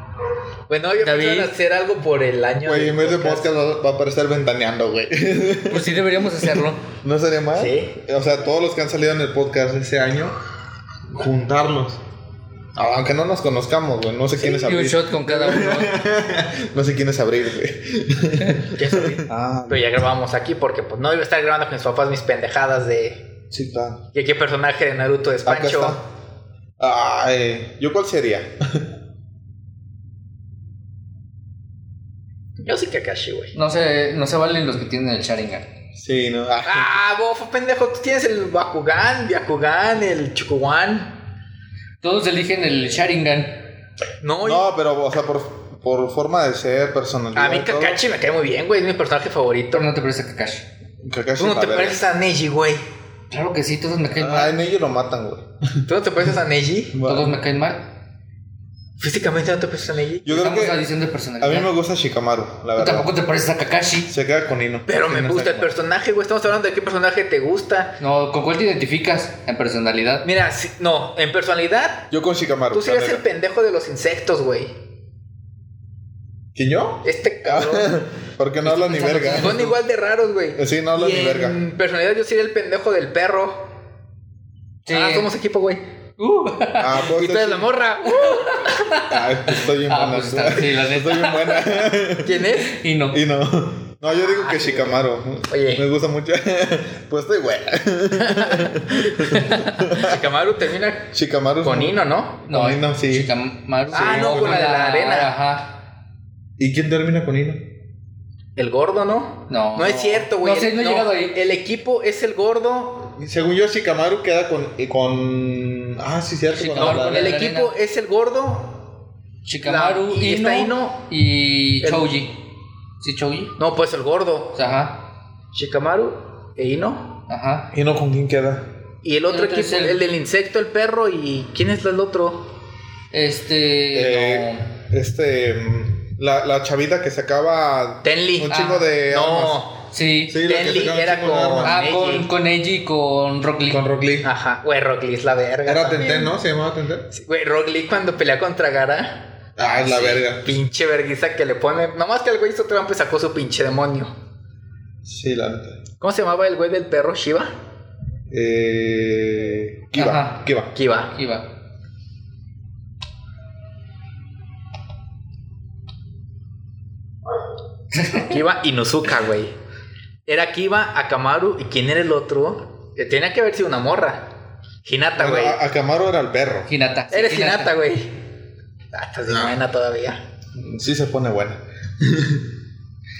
Bueno, yo David. pensaba en hacer algo por el año. Güey, del en vez de podcast va, va a aparecer ventaneando, güey. Pues sí deberíamos hacerlo. ¿No sería mal? Sí. O sea, todos los que han salido en el podcast ese año, juntarlos. Ah, Aunque no nos conozcamos, güey. No sé quién es Y un Abril. shot con cada uno. No sé quién es Abril, güey. Ya sabía. Ah, Pero ya grabamos aquí porque pues no iba a estar grabando con mis papás mis pendejadas de. sí, está. ¿Y qué personaje de Naruto es Acá Pancho? está. Ay, ¿yo cuál sería? Yo sí Kakashi, güey. No se, no se valen los que tienen el Sharingan. Sí, ¿no? Ah, Ah, bofo, pendejo, tú tienes el Bakugan, Byakugan, el Chokugan. Todos eligen el Sharingan. No, yo- no, pero, o sea, por, por forma de ser, personalidad. a mí y todo. Kakashi me cae muy bien, güey, es mi personaje favorito. Pero no te parece Kakashi. Kakashi Tú no la te verga. pareces a Neji, güey. Claro que sí, todos me caen Ah, mal. en ello lo matan, güey. Tú no te pareces a Neji. Todos me caen mal. Físicamente no te pareces a Neji. Yo creo Estamos que adición de a mí personalidad. me gusta Shikamaru, la Tú verdad. tampoco te pareces a Kakashi. Se queda con Ino. Pero Sí, me no gusta el sabe cómo. personaje, güey. Estamos hablando de qué personaje te gusta. No, ¿con cuál te identificas en personalidad? Mira, si- no, en personalidad, Yo con Shikamaru. tú serías la el neta. pendejo de los insectos, güey. ¿Quién yo? Este cabrón. Porque no hablo ni pensando verga. Son igual de raros, güey. Sí, no hablo Y ni verga. En personalidad yo sería el pendejo del perro. Sí. Ah, somos equipo, güey. Uh. Ah, puedo Y tú ser eres Shi- la morra. Uh, Ah, estoy bien Ah, buena. pues está, sí, la estoy neta. bien buena. ¿Quién es? Y no. y no. No, yo digo que Shikamaru. Oye. Me gusta mucho. pues estoy buena. Shikamaru termina Shikamaru. es con muy- Ino, ¿no? No, Con Ino, sí. Shikamaru. Ah, no, con la de la arena. Ajá. ¿Y quién termina con Ino? El gordo, ¿no? No. No es cierto, güey. No sé, no he llegado ahí. El equipo es el gordo. Según yo, Shikamaru queda con. y con... Ah, sí, cierto. con Shikamaru la- con El La equipo arena. es el gordo. Shikamaru, La- y Ino, está Ino. y El- Choji. ¿Sí, Choji? No, pues el gordo. O sea, Ajá. Shikamaru e Ino. Ajá. ¿Ino con quién queda? Y el otro El otro equipo, es el... el- del insecto, el perro. ¿Y quién es el otro? Este. Eh, no. Este. mm, La, la chavita que sacaba. Tenli. Un chingo de. armas. Ah, No. Sí. Sí, la que Tenli sacaba un era chingo de con- armas. Ah, Neji. con, con Neji y con Rock Lee. Con Rock Lee. Ajá. Güey, Rock Lee es la verga. Era Ah, también. Tenten, ¿no? Se llamaba Tenten. Sí, Güey, Rock Lee cuando pelea contra Gara. Ah, es la Sí. verga. Pinche verguiza que le pone. Nomás que el güey hizo trampa y sacó su pinche demonio. Sí, la neta. ¿Cómo se llamaba el güey del perro? ¿Shiva? Eh. Kiba. Ajá. Kiba. Kiba. Aquí va. Kiba Inuzuka, güey. Era Kiba, Akamaru y quién era el otro? Eh, Tenía que haber sido una morra. Hinata, güey. Bueno, a- Akamaru era el perro. Hinata. Eres Sí, Hinata. Hinata, güey. Ah, estás de buena todavía. Sí se pone buena.